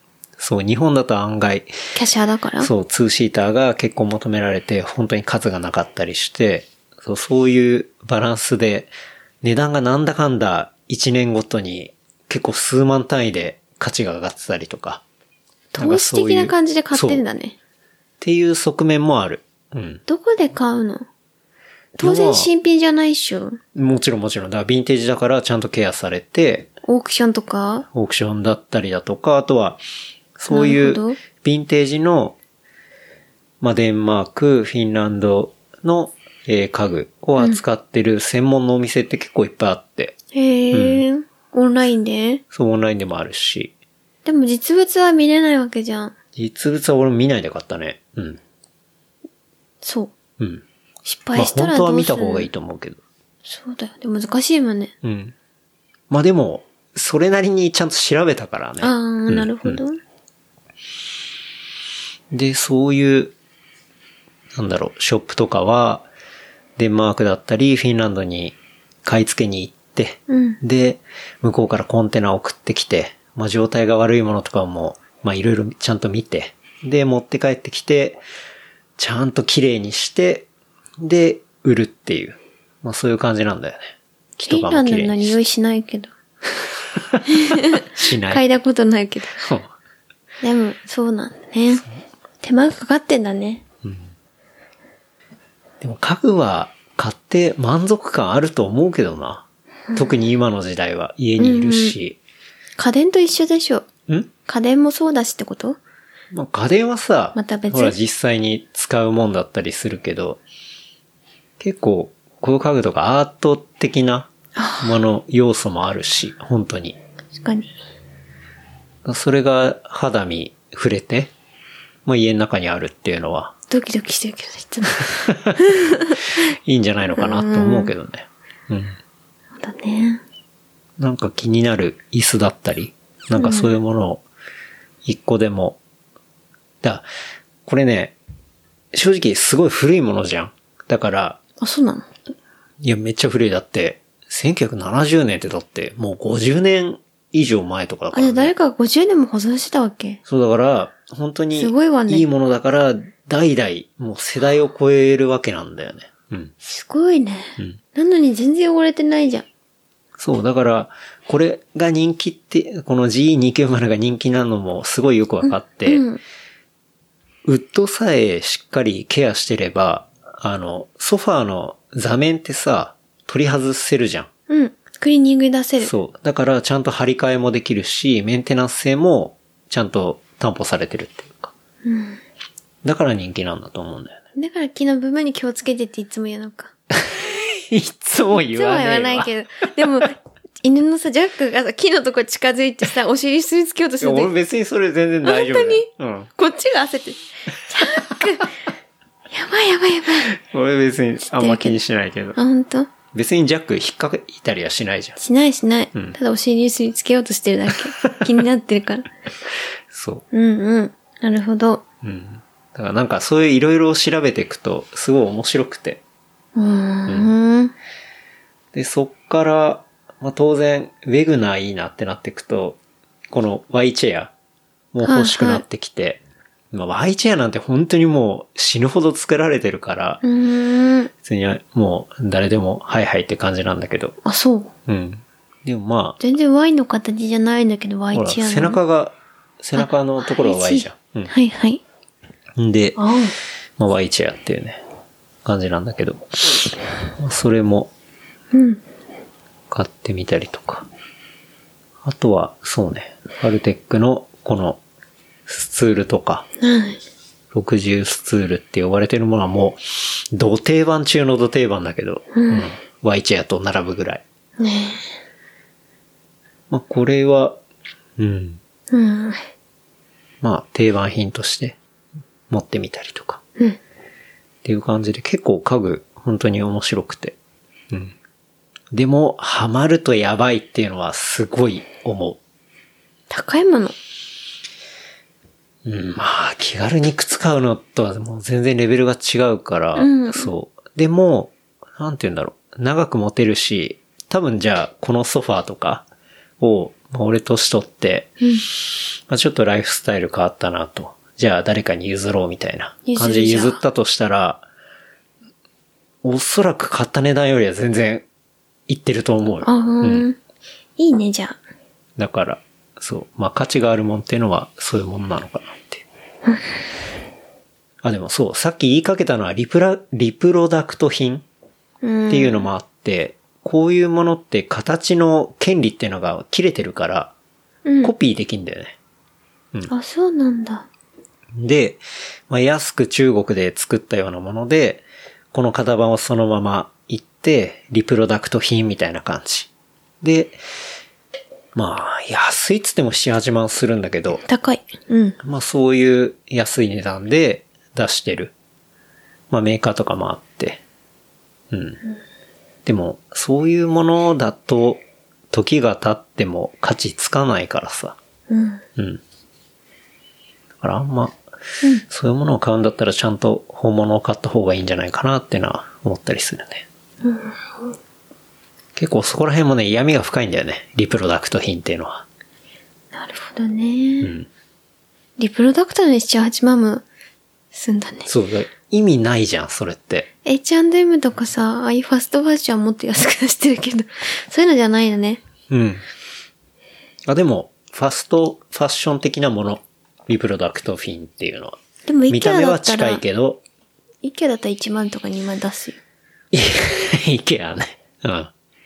そう、日本だと案外、キャシャだから。そう、ツーシーターが結構求められて、本当に数がなかったりして、そうそういうバランスで、値段がなんだかんだ1年ごとに結構数万単位で価値が上がってたりとか。ん投か資そういう的な感じで買ってんだそうっね。ていう側面もある。うん。どこで買うの当要然は新品じゃないっしょ。もちろんもちろん。だからヴィンテージだからちゃんとケアされて、オークションとか。オークションだったりだとか、あとは、そういなうるほどヴィンテージの、まあ、デンマーク、フィンランドの、えー家具を扱ってる専門のお店って結構いっぱいあって、へえ、オンラインで。そうオンラインでもあるし、でも実物は見れないわけじゃん。実物は俺も見ないで買ったね。うん。そう。うん。失まあ敗した本ら当どはう見するた方がいいと思うけど。そうだよ。でも難しいもんね。うん。まあでも、それなりにちゃんと調べたからね。ああ、なるほど。で、そういう、なんだろう、ショップとかは、デンマークだったり、フィンランドに買い付けに行って、うん。で、向こうからコンテナ送ってきて、まあ、状態が悪いものとかも、まあ、いろいろちゃんと見て、で、持って帰ってきて、ちゃんと綺麗にして、で、売るっていう。まあ、そういう感じなんだよね。木フィとンかラもンド綺の麗に匂いしないけど。しな 嗅い。いだことないけど。うん でも、そうなんだね。手間がかかってんだね。でも家具は買って満足感あると思うけど な。特に今の時代は家にいるし。家電と一緒でしょ。ん家電もそうだしってことまあ、家電はさ、また別ほら実際に使うもんだったりするけど、結構、この家具とかアート的なもの、要素もあるし、本当に。確かに。それが肌身触れて、まあ、家の中にあるっていうのは、ドキドキしてるけど、い つも。いいんじゃないのかなと思うけどね。うん。そうだね。なんか気になる椅子だったり、なんかそういうものを一個でも。だ、これね、正直すごい古いものじゃん。だから、あ、そうなのいやめっちゃ古いだって、1970年ってだってもう50年以上前とかだかあ、ら、じゃあね。誰かが50年も保存してたわけそうだから、本当にすごいわねいいものだから、代々、もう世代を超えるわけなんだよね。うん。すごいね。うんなのに全然汚れてないじゃん。そう、だから、これが人気って、この GE290 が人気なのもすごいよくわかって、うん。ウッドさえしっかりケアしてれば、あの、ソファーの座面ってさ、取り外せるじゃうん。クリーニングに出せん。る。そう。だからちゃんと張り替えもできるし、メンテナンス性もちゃんと担保されてるっていうか。うん。だから人気なんだと思うんだよね。 だから木の部分に気をつけてっていつも言うのか。いつもい言つもわはねえ言わわないけど。でも、犬のさ、ジャックがさ、木のとこ近づいてさ、お尻すりつけようとしていや俺て、別にそれ全然大丈夫だよ。うん。こっちが焦って、ジャック、やばいやばいやばい。俺別にあんま気にしないけどあ、。ほんと別にジャック引っ掛けたりはしないじゃん。しないしない。うんただお尻すりつけようとしてるだけ。 気になってるから。そう。うんうん。なるほど。うん。だからなんかそういういろいろ調べていくと、すごい面白くて。うーん。で、そっから、まあ、当然、ウェグナーいいなってなっていくと、この Y チェアも欲しくなってきて、まあ、Y チェアなんて本当にもう死ぬほど作られてるから、うーん。別にもう誰でもはいはいって感じなんだけど。あ、そう。うん。でもま全然 Y の形じゃないんだけど、あ、 Y ほら、チェアなの背中が、背中のところは Y じゃん。うんはいはい。で、ああ。まあ、Y チェアっていうね、感じなんだけど、まあそれもうん。買ってみたりとか。あとは、そうね、アルテックのこのスツールとか、はい。 60スツールって呼ばれてるものはもう、土定番中の土定番だけど、うん Y チェアと並ぶぐらい。ねまあ、これは、うん、え。うん。まあ、定番品として持ってみたりとか。うんっていう感じで、結構家具、本当に面白くて。うん。でも、ハマるとやばいっていうのはすごい思高いもの。う。うん、まあ、気軽に靴買うのとはもう全然レベルが違うから、うんそう。でも、なんて言うんだろう。長く持てるし、多分じゃあ、このソファーとかを、まあ俺年取って、うん。まあ、ちょっとライフスタイル変わったなと。じゃあ誰かに譲ろうみたいな譲感るじでじゃん譲ったとしたら、おそらく買った値段よりは全然いってると思うよあ。うん。いいね、じゃあ。だから、そう。まあ価値があるもんっていうのはそういうもんなのかな って。あ、でもそう。さっき言いかけたのはリプラ、リプロダクト品うん。っていうのもあって、こういうものって形の権利っていうのが切れてるから、うんコピーできんだよね。あ、そうなんだ。で、まあ、安く中国で作ったようなもので、この型番をそのまま行って、リプロダクト品みたいな感じ。で、まあ、安いっつっても7、8万するんだけど、高い。うん。まあそういう安い値段で出してる。まあメーカーとかもあって。うん。でも、そういうものだと、時が経っても価値つかないからさ。うん。うん。だからあんま、そういうものを買うんだったらちゃんと本物を買った方がいいんじゃないかなってのは思ったりするね。結構そこら辺もね、闇が深いんだよね。リプロダクト品っていうのは。なるほどうね。ん。リプロダクターに7、8万もすんだね。そうだ。意味ないじゃん、それって。 H&M とかさ、ああいうファストファッションはもっと安く出してるけど、 そういうのじゃないのね。うん。あ、でも、ファストファッション的なもの。リプロダクト品っていうのは。でも、見 IKEA た目だはった近らい、けど、 IKEA だったら1万とか2万出すよ。イケアね。うん。ま